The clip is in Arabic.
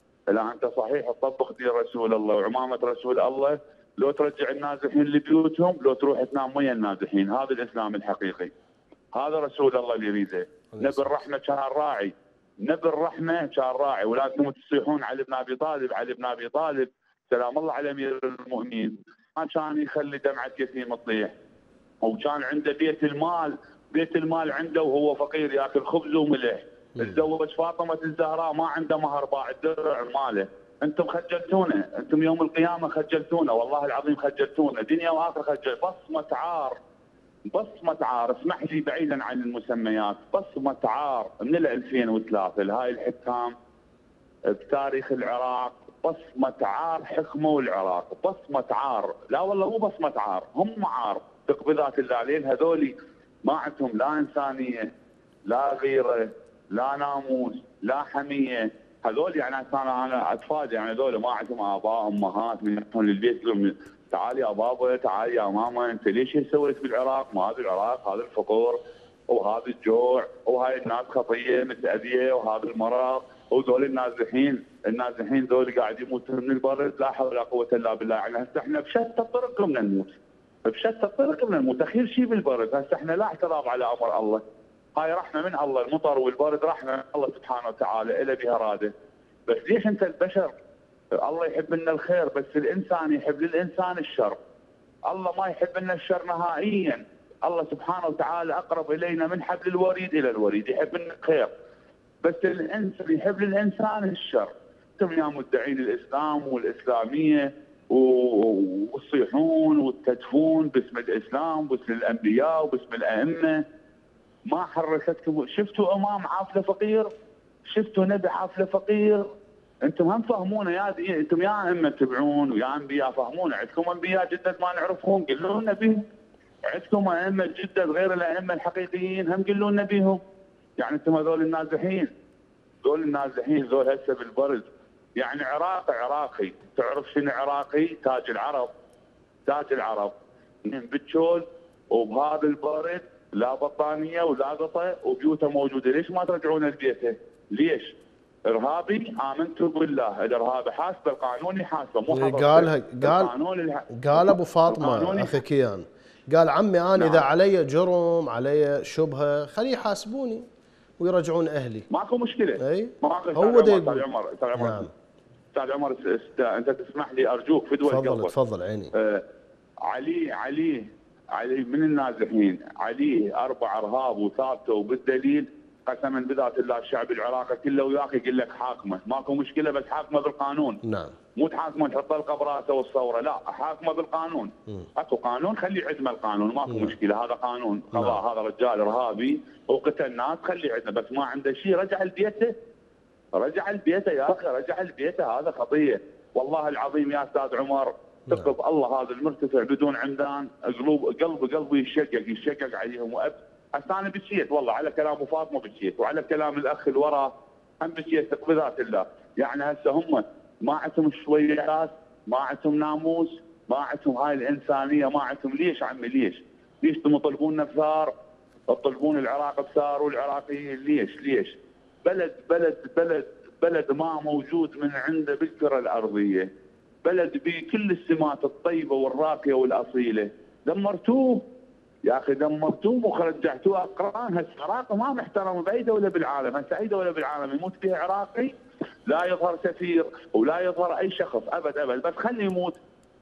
لا أنت صحيح تطبق دين رسول الله وعمامه رسول الله. لو ترجع النازحين لبيوتهم لو تروح تنام ويا النازحين. هذا الإسلام الحقيقي. هذا رسول الله اللي يريده. نبي الرحمة كان راعي. نبي الرحمة كان راعي. ولازم تصيحون علي بن أبي طالب علي بن أبي طالب. سلام الله على أمير المؤمنين. ما كان يخلي دمعة يتيم تطيح. وكان عنده بيت المال بيت المال عنده وهو فقير ياكل خبز وملح. تزوج فاطمة الزهراء ما عنده مهر باع الدرع ماله. أنتم خجلتونا. أنتم يوم القيامة خجلتونا. والله العظيم خجلتونا. دنيا وآخرة خجل. بصمة عار. بصمة عار اسمح لي بعيدا عن المسميات بصمة عار من ال 2003 لهاي الحكام بتاريخ العراق بصمة عار حكموا العراق بصمة عار لا والله مو بصمة عار هم عار ثق بذات الله لين هذولي ما عندهم لا إنسانية لا غيرة لا ناموس لا حمية هذول يعني أنا أنا اطفال يعني هذول ما عندهم آباء أمهات من للبيت تعال يا بابا تعال يا ماما انت ليش سويت بالعراق؟ ما هذا العراق هذا الفقر وهذا الجوع وهاي الناس خطية متأذية وهذا المرض وذول النازحين النازحين ذول قاعد يموتون من البرد لا حول ولا قوة إلا بالله. يعني هسه إحنا بشتى الطرق من نموت بشتى الطرق من نموت أخير شيء بالبرد. هسه إحنا لا اعتراض على أمر الله. هاي رحمة من الله. المطر والبرد رحمة من الله سبحانه وتعالى. إلى بها اراده بس ليش أنت البشر الله يحب لنا الخير بس الإنسان يحب للإنسان الشر. الله ما يحب لنا الشر نهائيا. الله سبحانه وتعالى أقرب إلينا من حبل الوريد إلى الوريد يحب لنا الخير. بس الإنسان يحب للإنسان الشر. أنتم يا مدعين الإسلام والإسلامية وتصيحون وتهتفون باسم الإسلام باسم الأنبياء وباسم الأئمة. ما حركتكم. شفتوا إمام عافله فقير شفتوا نبي حافله فقير أنتم هم فهمونا يا دي أنتم يا ائمه تبعون ويا انبياء فهمونا. عندكم انبياء جدد ما نعرفهم قولوا لنا بهم. عندكم أئمة جدد غير الأئمة الحقيقيين هم قولوا لنا بهم. يعني أنتم هذول النازحين. ذول النازحين ذول هسه بالبرد. يعني عراق عراقي. تعرف شنو عراقي؟ تاج العرب. تاج العرب. من بالشول وبهذا البرد لا بطانية ولا غطاء وبيوته موجودة. ليش ما ترجعون لبيته؟ ليش؟ إرهابي آمنت بالله. الارهابي حاسبه القانون يحاسبه مو. قالها قال الح... قال أبو فاطمة أخي كيان. قال عمي أنا نعم. إذا علي جرم علي شبهة خليه يحاسبوني ويرجعون أهلي. ماكو مشكلة. إي؟ ماكو هو أستاذ يقول عمر أستاذ عمر. نعم. أستاذ عمر أنت تسمح لي أرجوك فدوه تفضل قلبك تفضل عيني. آه، علي علي علي من النازحين؟ علي أربع إرهاب وثابتة وبالدليل قسما بذات الله الشعب العراقي كله وياك يقول لك حاكمه. ماكو مشكلة بس حاكمه بالقانون. نعم. مو تحاكمه تحط له براسه والثوره لا حاكمه بالقانون. اكو قانون خلي عندنا القانون ماكو مشكلة هذا قانون. قضاء هذا رجال إرهابي وقتل ناس خلي عندنا بس ما عنده شيء رجع لبيته. رجع لبيته يا أخي رجع لبيته هذا خطيه والله العظيم يا أستاذ عمر تقب الله هذا المرتفع بدون عمدان قلوب قلب قلبي يشقق يشقق عليهم وأب. هسه أنا بكيت والله على كلام فاطمة بكيت وعلى كلام الأخ اللي وراه هم بكيت ثق بذات الله يعني هسه هم ما عندهم شوية راس ما عندهم ناموس ما عندهم هاي الإنسانية ما عندهم ليش عمي ليش؟ ليش تم تطلبوننا بثار؟ تطلبون العراق بثار والعراقيين ليش؟ ليش؟ بلد بلد بلد بلد ما موجود من عنده بالكرة الأرضية بلد بكل السمات الطيبة والراقية والأصيلة دمرتوه يا أخي دمرتوه ورجعتوه أقران هسه العراق ما محترم باي دوله بالعالم؟ هسه اي دوله بالعالم؟ يموت فيها عراقي؟ لا يظهر سفير ولا يظهر أي شخص أبد أبد. بس خلي يموت